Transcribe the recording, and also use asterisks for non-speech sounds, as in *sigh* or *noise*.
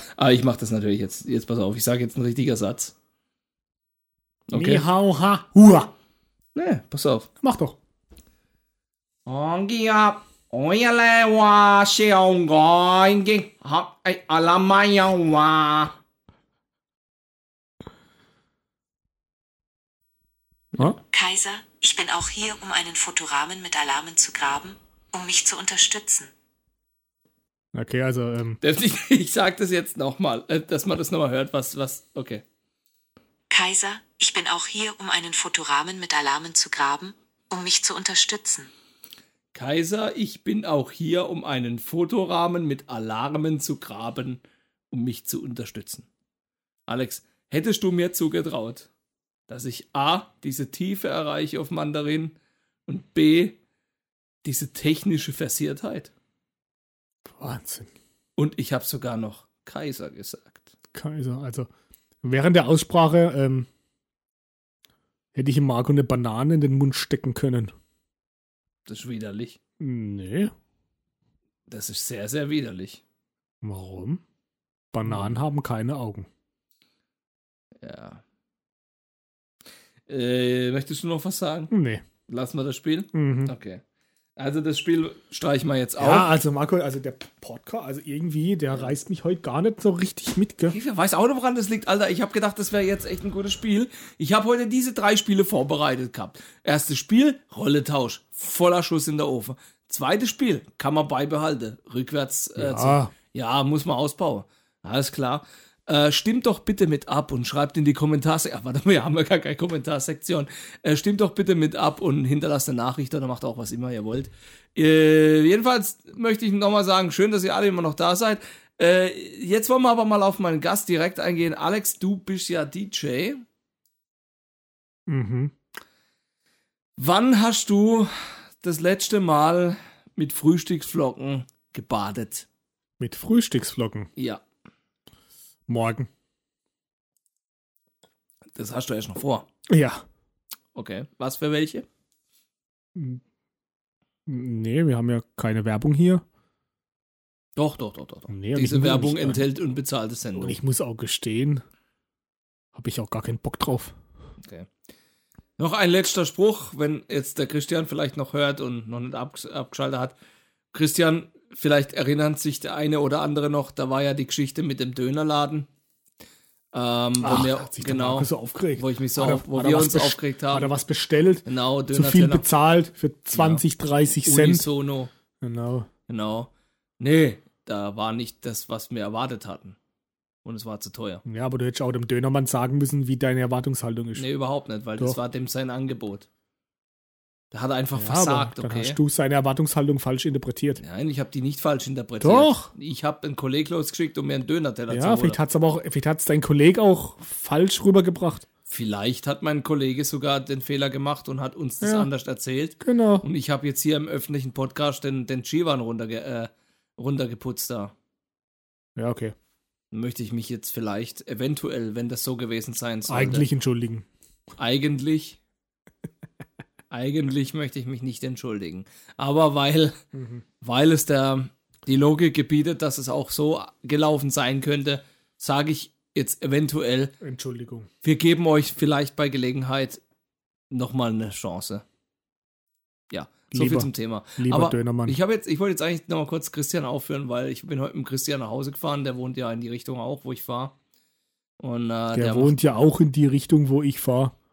Ah, ich mach das natürlich jetzt. Jetzt pass auf, ich sage jetzt einen richtiger Satz. Ni Okay. hao ha hua. Nee, pass auf. Mach doch. Ongia, oyale wa shiongoingi, ha, ei, alamaya wa. Kaiser, ich bin auch hier, um einen Fotorahmen mit Alarmen zu graben, um mich zu unterstützen. Okay, also, ähm, Darf Ich, *laughs* ich sag das jetzt nochmal, äh, dass man das nochmal hört, was, was, okay. Kaiser, ich bin auch hier, um einen Fotoramen mit Alarmen zu graben, um mich zu unterstützen. Kaiser, ich bin auch hier, um einen Fotorahmen mit Alarmen zu graben, um mich zu unterstützen. Alex, hättest du mir zugetraut, dass ich A, diese Tiefe erreiche auf Mandarin und B, diese technische Versiertheit? Wahnsinn. Und ich habe sogar noch Kaiser gesagt. Kaiser, also, während der Aussprache, ähm, hätte ich im Marco eine Banane in den Mund stecken können. Das ist widerlich. Nee. Das ist sehr, sehr widerlich. Warum? Bananen haben keine Augen. Ja. Äh, möchtest du noch was sagen? Nee. Lassen wir das Spiel? Mhm. Okay. Also das Spiel streich mal jetzt auf. Ja, also Marco, also der Podcast, also irgendwie, der reißt mich heute gar nicht so richtig mit, gell? Ich weiß auch noch, woran das liegt, Alter. Ich habe gedacht, das wäre jetzt echt ein gutes Spiel. Ich habe heute diese drei Spiele vorbereitet gehabt. Erstes Spiel, Rolletausch. Voller Schuss in der Ofen. Zweites Spiel, kann man beibehalten. Rückwärts. Äh, Ja. zu- ja, muss man ausbauen. Alles klar. Äh, stimmt doch bitte mit ab und schreibt in die Kommentarsektion. Ach, warte, wir haben ja gar keine Kommentarsektion. Äh, stimmt doch bitte mit ab und hinterlasst eine Nachricht oder macht auch was immer ihr wollt. Äh, jedenfalls möchte ich nochmal sagen, schön, dass ihr alle immer noch da seid. Äh, jetzt wollen wir aber mal auf meinen Gast direkt eingehen. Alex, du bist ja DJ. Mhm. Wann hast du das letzte Mal mit Frühstücksflocken gebadet? Mit Frühstücksflocken. Ja, Morgen. das hast du erst noch vor. Ja. Okay, was für welche? Hm. Nee, wir haben ja keine Werbung hier. Doch, doch, doch, doch. doch. Nee, und ich Diese muss Werbung nicht an- enthält unbezahlte Und Sendung. ich muss auch gestehen, habe ich auch gar keinen Bock drauf. Noch ein letzter Spruch, wenn jetzt der Christian vielleicht noch hört und noch nicht abges- abgeschaltet hat. Christian, vielleicht erinnert sich der eine oder andere noch, da war ja die Geschichte mit dem Dönerladen. Ähm, wo wir- da hat sich der genau, Marco so aufgeregt. wo ich mich so Hat er- auf- wo hat er wir was uns best- aufgeregt Hat haben. er was bestellt, Genau, zu viel Dönerteller, bezahlt für 20, 30 Cent. Unisono. Genau. Genau. Nee, da war nicht das, was wir erwartet hatten. Und es war zu teuer. Ja, aber du hättest auch dem Dönermann sagen müssen, wie deine Erwartungshaltung ist. Nee, überhaupt nicht, weil das Doch. war dem sein Angebot. Da hat er einfach ja, versagt, aber dann okay? hast du seine Erwartungshaltung falsch interpretiert. Nein, ich habe die nicht falsch interpretiert. Doch. Ich habe einen Kollegen losgeschickt, um mir einen Dönerteller zu Ja, holen. vielleicht hat es aber auch, vielleicht hat's dein Kollege auch falsch rübergebracht. Vielleicht hat mein Kollege sogar den Fehler gemacht und hat uns das Ja. anders erzählt. Genau. Und ich habe jetzt hier im öffentlichen Podcast den, den Chivan runterge äh, runtergeputzt da. Ja, okay. Dann Möchte ich mich jetzt vielleicht, eventuell, wenn das so gewesen sein sollte. Eigentlich entschuldigen. Eigentlich. eigentlich möchte ich mich nicht entschuldigen. Aber weil, Mhm. weil es der, die Logik gebietet, dass es auch so gelaufen sein könnte, sage ich jetzt eventuell, Entschuldigung. wir geben euch vielleicht bei Gelegenheit nochmal eine Chance. Ja, so viel Lieber- zum Thema. lieber Aber Dönermann. Ich habe jetzt, ich wollte jetzt eigentlich nochmal kurz Christian aufführen, weil ich bin heute mit Christian nach Hause gefahren, der wohnt ja in die Richtung auch, wo ich war. Und äh, der, Der, wohnt ja auch in die Richtung, wo ich fahre.